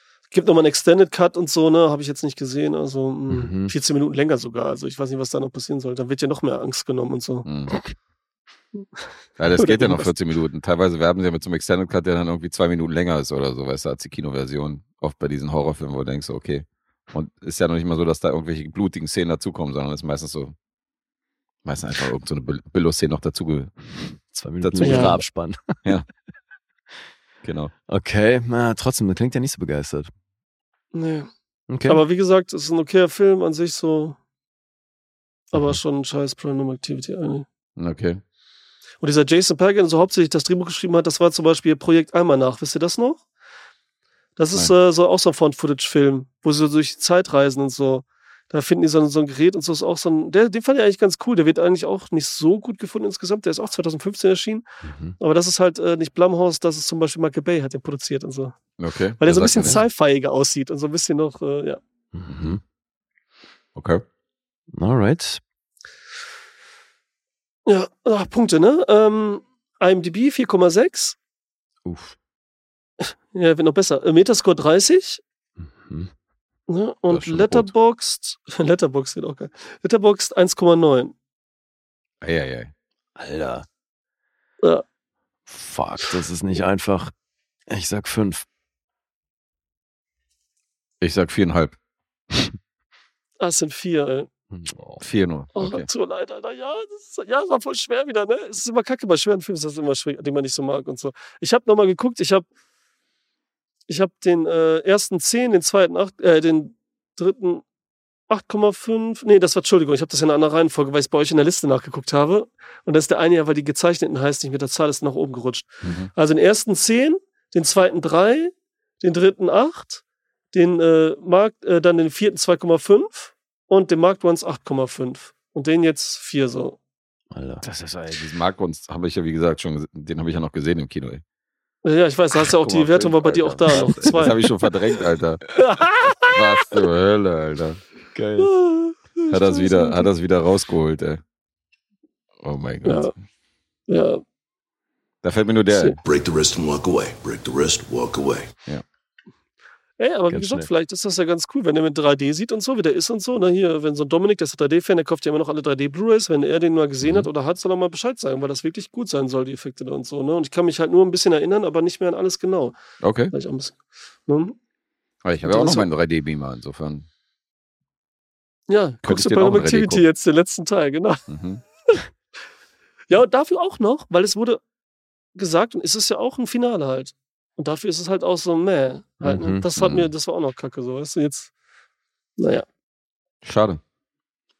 Gibt nochmal einen Extended Cut und so, ne? Habe ich jetzt nicht gesehen. Also mh, Mhm. 14 Minuten länger sogar. Also ich weiß nicht, was da noch passieren soll. Dann wird ja noch mehr Angst genommen und so. Mhm. Ja, das geht ja noch irgendwas. 14 Minuten. Teilweise werben sie ja mit so einem Extended Cut, der dann irgendwie zwei Minuten länger ist oder so, weißt du, als die Kinoversion. Oft bei diesen Horrorfilmen, wo du denkst, okay. Und ist ja noch nicht mal so, dass da irgendwelche blutigen Szenen dazukommen, sondern ist meistens so, meistens einfach irgendeine so Billo-Szene noch dazu. ge- Zwei Minuten Dazu- Ja. Abspann. Genau. Okay, na, trotzdem, das klingt ja nicht so begeistert. Nee. Okay. Aber wie gesagt, es ist ein okayer Film an sich so. Aber Mhm. schon ein scheiß Paranormal Activity eigentlich. Okay. Und dieser Jason Pagan, so hauptsächlich das Drehbuch geschrieben hat, das war zum Beispiel Projekt Almanach. Wisst ihr das noch? Das ist äh, so auch so ein Found-Footage-Film, wo sie so durch die Zeit reisen und so. Da finden die so, ein- so ein Gerät und so ist auch so ein. Der, den fand ich eigentlich ganz cool. Der wird eigentlich auch nicht so gut gefunden insgesamt. Der ist auch 2015 erschienen. Mhm. Aber das ist halt äh, nicht Blumhouse, das ist zum Beispiel Michael Bay hat den produziert und so. Okay. Weil der so ein bisschen sci-fiiger aussieht und so ein bisschen noch, äh, ja. Mhm. Okay. Alright. Ja, ach, Punkte, ne? Ähm, IMDb 4,6. Uff. Ja, wird noch besser. Äh, Metascore 30. Mhm. Ne? Und Letterboxd, Letterboxd wird auch geil. Letterboxd 1,9. Eieiei. Alter. Ja. Fuck, das ist nicht einfach. Ich sag fünf. Ich sag viereinhalb. Ah, es sind vier, ey. Oh. Vier nur. Oh, Okay. tut mir leid, Alter. Ja, das ist, ja, war voll schwer wieder, ne? Es ist immer kacke bei schweren Filmen, ist das immer schwer, den man nicht so mag und so. Ich habe nochmal geguckt, ich habe ich hab den äh, ersten 10, den zweiten 8, äh, den dritten 8,5. Nee, das war, Entschuldigung, ich habe das in einer anderen Reihenfolge, weil ich es bei euch in der Liste nachgeguckt habe. Und das ist der eine ja, weil die gezeichneten heißt nicht mit der Zahl ist nach oben gerutscht. Mhm. Also den ersten 10, den zweiten 3, den dritten 8, den äh, Markt, äh, dann den vierten 2,5 und den Markt Ones 8,5. Und den jetzt 4 so. Alter. Das ist, ey, diesen Marktkunst habe ich ja, wie gesagt, schon, den habe ich ja noch gesehen im Kino, ey. Ja, ich weiß, da hast du ja auch die Wertung, war bei dir auch da noch. Das habe Zwei. ich schon verdrängt, Alter. Was zur Hölle, Alter. Geil. Hat das wieder, hat das wieder rausgeholt, ey. Oh mein Gott. Ja, Da fällt mir nur der. Break the wrist and walk away. Break the wrist, walk away. Ey, aber wie Ganz gesagt, schnell. vielleicht ist das ja ganz cool, wenn er mit 3D sieht und so, wie der ist und so. Na hier, wenn so ein Dominik, der ist 3D-Fan, der kauft ja immer noch alle 3D-Blu-Rays. Wenn er den mal gesehen Mhm. hat oder hat, soll er mal Bescheid sagen, weil das wirklich gut sein soll, die Effekte da und so. Ne? Und ich kann mich halt nur ein bisschen erinnern, aber nicht mehr an alles genau. Okay. Weil ich auch ein bisschen, ne? Aber ich habe ja auch noch meinen 3D-Beamer, insofern. Ja, guckst du bei auch in 3D Activity gucken. jetzt, den letzten Teil, genau. Mhm. Ja, und dafür auch noch, weil es wurde gesagt und es ist ja auch ein Finale halt. Und dafür ist es halt auch so, meh. Halt, ne? Mhm, Das hat mhm. mir, das war auch noch kacke, so, weißt du, jetzt. Naja. Schade.